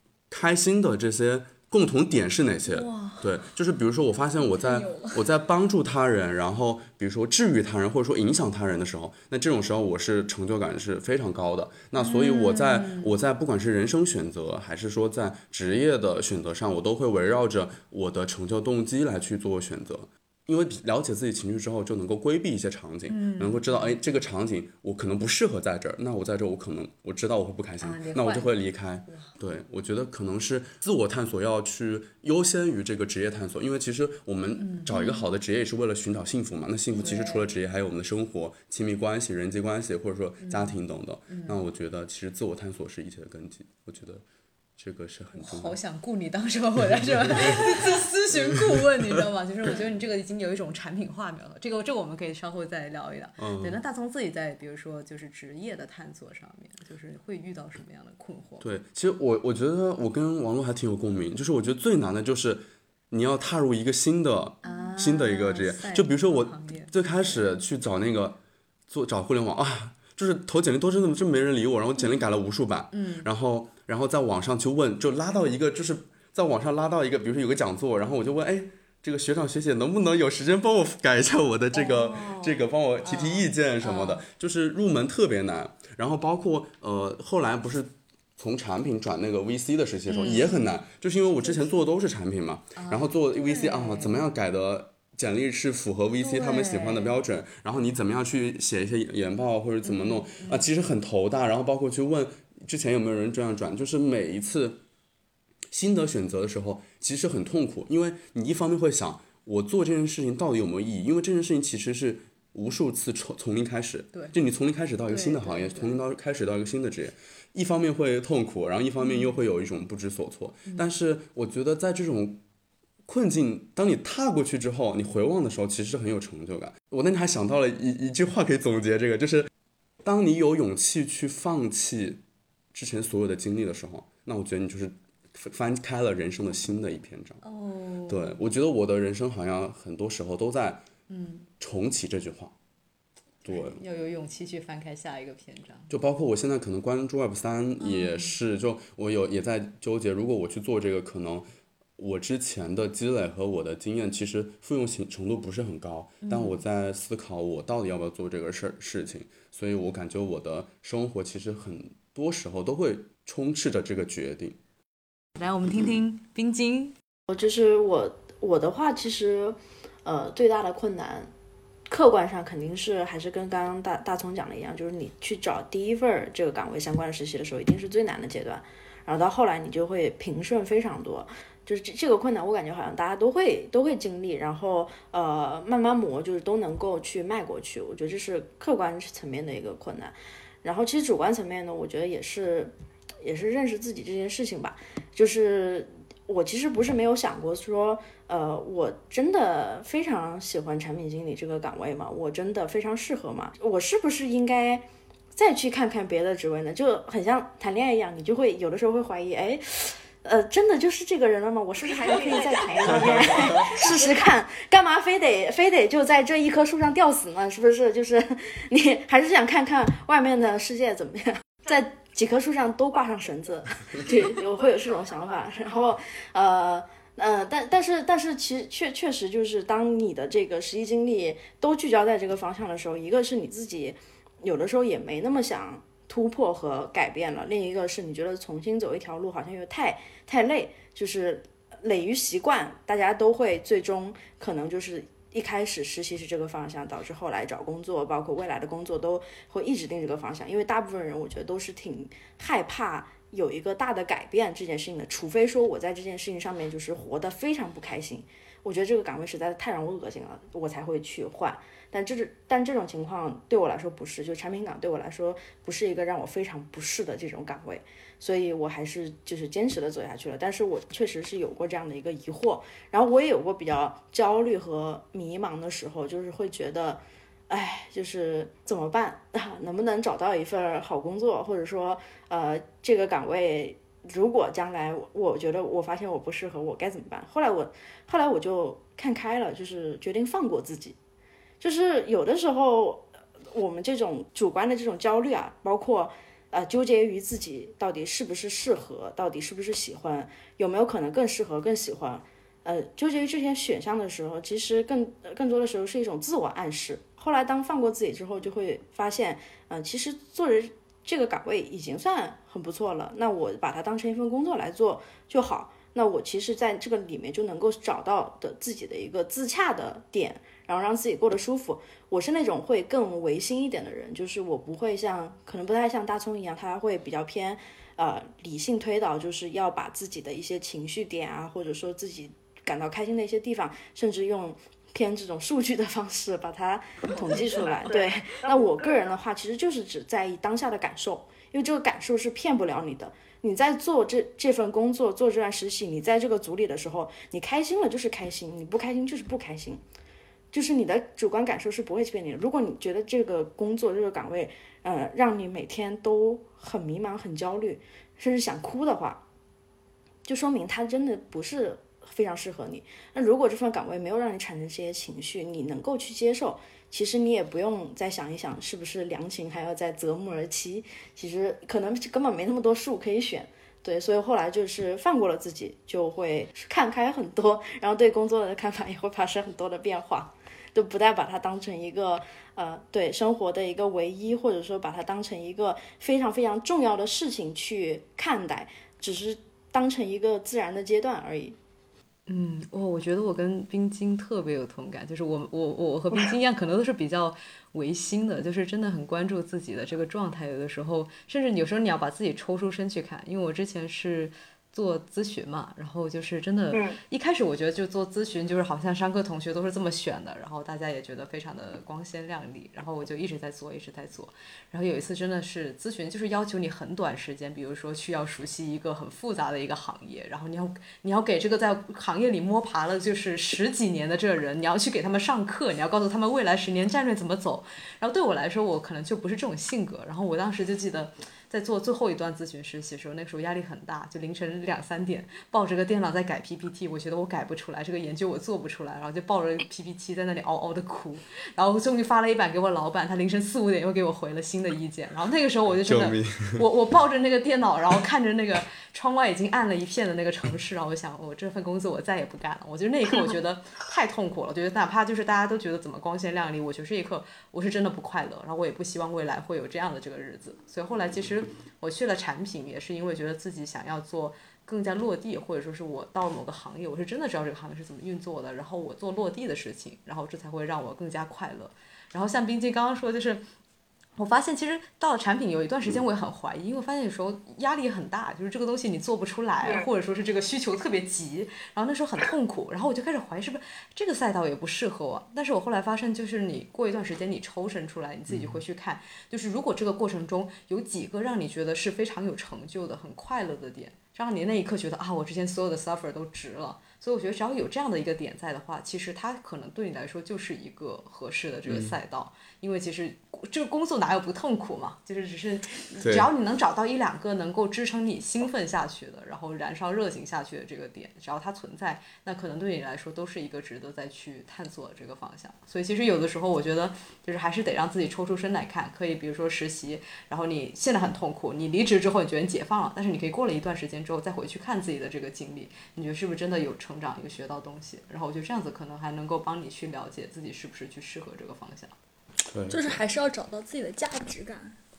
开心的这些共同点是哪些？对，就是比如说，我发现我在 我在帮助他人，然后比如说治愈他人，或者说影响他人的时候，那这种时候我是成就感是非常高的。那所以我在、我在不管是人生选择，还是说在职业的选择上，我都会围绕着我的成就动机来去做选择。因为了解自己情绪之后，就能够规避一些场景，能够知道，哎，这个场景我可能不适合在这儿，那我在这儿我可能我知道我会不开心，啊那我就会离开。对，我觉得可能是自我探索要去优先于这个职业探索，因为其实我们找一个好的职业也是为了寻找幸福嘛。那幸福其实除了职业，还有我们的生活、亲密关系、人际关系，或者说家庭等等。那我觉得其实自我探索是一切的根基，我觉得这个是很重要。好想雇你当什么我的是吧？咨询顾问，你知道吗？就是我觉得你这个已经有一种产品化苗了。这个这个我们可以稍后再聊一聊。对，那大葱自己在比如说就是职业的探索上面，就是会遇到什么样的困惑？对，其实我我觉得我跟王璐还挺有共鸣，就是我觉得最难的就是你要踏入一个新的、新的一个职业，就比如说我最开始去找那个做找互联网啊，就是投简历都真的真没人理我，然后简历改了无数版，嗯，然后然后在网上去问，就拉到一个就是在网上拉到一个，比如说有个讲座，然后我就问，哎。这个学长学姐能不能有时间帮我改一下我的这个、这个，帮我提提意见什么的？就是入门特别难，然后包括呃后来不是从产品转那个 VC 的实习的时候、也很难，就是因为我之前做的都是产品嘛，然后做 VC 啊，怎么样改的简历是符合 VC 他们喜欢的标准，然后你怎么样去写一些研报或者怎么弄啊，其实很头大，然后包括去问之前有没有人这样转，就是每一次新的选择的时候，其实很痛苦，因为你一方面会想，我做这件事情到底有没有意义？因为这件事情其实是无数次从从零开始，对。就你从零开始到一个新的行业，从零到开始到一个新的职业，一方面会痛苦，然后一方面又会有一种不知所措。但是我觉得在这种困境，当你踏过去之后，你回望的时候，其实是很有成就感。我那天还想到了一一句话可以总结这个，就是当你有勇气去放弃之前所有的经历的时候，那我觉得你就是翻开了人生的新的一篇章。哦，对，我觉得我的人生好像很多时候都在，嗯，重启这句话，对，要有勇气去翻开下一个篇章。就包括我现在可能关注 Web 三也是，就我有也在纠结，如果我去做这个，可能我之前的积累和我的经验其实复用性程度不是很高，但我在思考我到底要不要做这个事儿事情，所以我感觉我的生活其实很多时候都会充斥着这个决定。来，我们听听冰晶。我就是我我的话，其实呃最大的困难。客观上肯定是还是跟刚刚大大葱讲的一样，就是你去找第一份这个岗位相关的实习的时候，一定是最难的阶段。然后到后来你就会平顺非常多，就是这这个困难，我感觉好像大家都会都会经历，然后呃慢慢磨，就是都能够去迈过去。我觉得这是客观层面的一个困难。然后其实主观层面呢，我觉得也是也是认识自己这件事情吧，就是我其实不是没有想过说。呃，我真的非常喜欢产品经理这个岗位嘛？我真的非常适合嘛？我是不是应该再去看看别的职位呢？就很像谈恋爱一样，你就会有的时候会怀疑，哎，呃，真的就是这个人了吗？我是不是还可以再谈一个恋爱试试看？干嘛非得非得就在这一棵树上吊死呢？是不是？就是 你还是想看看外面的世界怎么样？在几棵树上都挂上绳子，对，我会有这种想法。然后，呃。呃，但但是但是，其实确确实就是，当你的这个实习经历都聚焦在这个方向的时候，一个是你自己有的时候也没那么想突破和改变了，另一个是你觉得重新走一条路好像又太太累，就是累于习惯，大家都会最终可能就是一开始实习是这个方向，导致后来找工作，包括未来的工作都会一直定这个方向，因为大部分人我觉得都是挺害怕。有一个大的改变这件事情的，除非说我在这件事情上面就是活得非常不开心，我觉得这个岗位实在是太让我恶心了，我才会去换。但这是但这种情况对我来说不是，就产品岗对我来说不是一个让我非常不适的这种岗位，所以我还是就是坚持的走下去了。但是我确实是有过这样的一个疑惑，然后我也有过比较焦虑和迷茫的时候，就是会觉得。哎，就是怎么办？能不能找到一份好工作，或者说，呃，这个岗位如果将来我觉得我发现我不适合，我该怎么办？后来我，后来我就看开了，就是决定放过自己。就是有的时候，我们这种主观的这种焦虑啊，包括呃纠结于自己到底是不是适合，到底是不是喜欢，有没有可能更适合、更喜欢，呃，纠结于这些选项的时候，其实更更多的时候是一种自我暗示。后来，当放过自己之后，就会发现，嗯，其实做人这个岗位已经算很不错了。那我把它当成一份工作来做就好。那我其实在这个里面就能够找到的自己的一个自洽的点，然后让自己过得舒服。我是那种会更唯心一点的人，就是我不会像，可能不太像大葱一样，他会比较偏呃理性推导，就是要把自己的一些情绪点啊，或者说自己感到开心的一些地方，甚至用。偏这种数据的方式把它统计出来，对。那我个人的话，其实就是只在意当下的感受，因为这个感受是骗不了你的。你在做这这份工作，做这段实习，你在这个组里的时候，你开心了就是开心，你不开心就是不开心，就是你的主观感受是不会欺骗你的。如果你觉得这个工作这个岗位，呃，让你每天都很迷茫、很焦虑，甚至想哭的话，就说明它真的不是。非常适合你。那如果这份岗位没有让你产生这些情绪，你能够去接受，其实你也不用再想一想是不是良禽还要再择木而栖。其实可能根本没那么多树可以选。对，所以后来就是放过了自己，就会看开很多，然后对工作的看法也会发生很多的变化，都不再把它当成一个呃对生活的一个唯一，或者说把它当成一个非常非常重要的事情去看待，只是当成一个自然的阶段而已。嗯，我我觉得我跟冰晶特别有同感，就是我我我和冰晶一样，可能都是比较唯心的，就是真的很关注自己的这个状态，有的时候甚至有时候你要把自己抽出身去看，因为我之前是。做咨询嘛，然后就是真的，一开始我觉得就做咨询就是好像上课同学都是这么选的，然后大家也觉得非常的光鲜亮丽，然后我就一直在做，一直在做。然后有一次真的是咨询，就是要求你很短时间，比如说需要熟悉一个很复杂的一个行业，然后你要你要给这个在行业里摸爬了就是十几年的这个人，你要去给他们上课，你要告诉他们未来十年战略怎么走。然后对我来说，我可能就不是这种性格。然后我当时就记得。在做最后一段咨询实习的时候，那个时候压力很大，就凌晨两三点抱着个电脑在改 PPT，我觉得我改不出来，这个研究我做不出来，然后就抱着 PPT 在那里嗷嗷的哭，然后终于发了一版给我老板，他凌晨四五点又给我回了新的意见，然后那个时候我就真的，我我抱着那个电脑，然后看着那个窗外已经暗了一片的那个城市，然后我想我这份工作我再也不干了，我觉得那一刻我觉得太痛苦了，我觉得哪怕就是大家都觉得怎么光鲜亮丽，我觉得这一刻我是真的不快乐，然后我也不希望未来会有这样的这个日子，所以后来其实。我去了产品，也是因为觉得自己想要做更加落地，或者说是我到某个行业，我是真的知道这个行业是怎么运作的，然后我做落地的事情，然后这才会让我更加快乐。然后像冰晶刚刚说，就是。我发现其实到了产品有一段时间我也很怀疑，因为我发现有时候压力很大，就是这个东西你做不出来，或者说是这个需求特别急，然后那时候很痛苦，然后我就开始怀疑是不是这个赛道也不适合我。但是我后来发现，就是你过一段时间你抽身出来，你自己回去看，就是如果这个过程中有几个让你觉得是非常有成就的、很快乐的点，让你那一刻觉得啊，我之前所有的 suffer 都值了。所以我觉得只要有这样的一个点在的话，其实它可能对你来说就是一个合适的这个赛道。因为其实这个工作哪有不痛苦嘛？就是只是只要你能找到一两个能够支撑你兴奋下去的，然后燃烧热情下去的这个点，只要它存在，那可能对你来说都是一个值得再去探索的这个方向。所以其实有的时候我觉得，就是还是得让自己抽出身来看。可以比如说实习，然后你现在很痛苦，你离职之后你觉得你解放了，但是你可以过了一段时间之后再回去看自己的这个经历，你觉得是不是真的有成长，有学到东西？然后我觉得这样子可能还能够帮你去了解自己是不是去适合这个方向。就是还是要找到自己的价值感，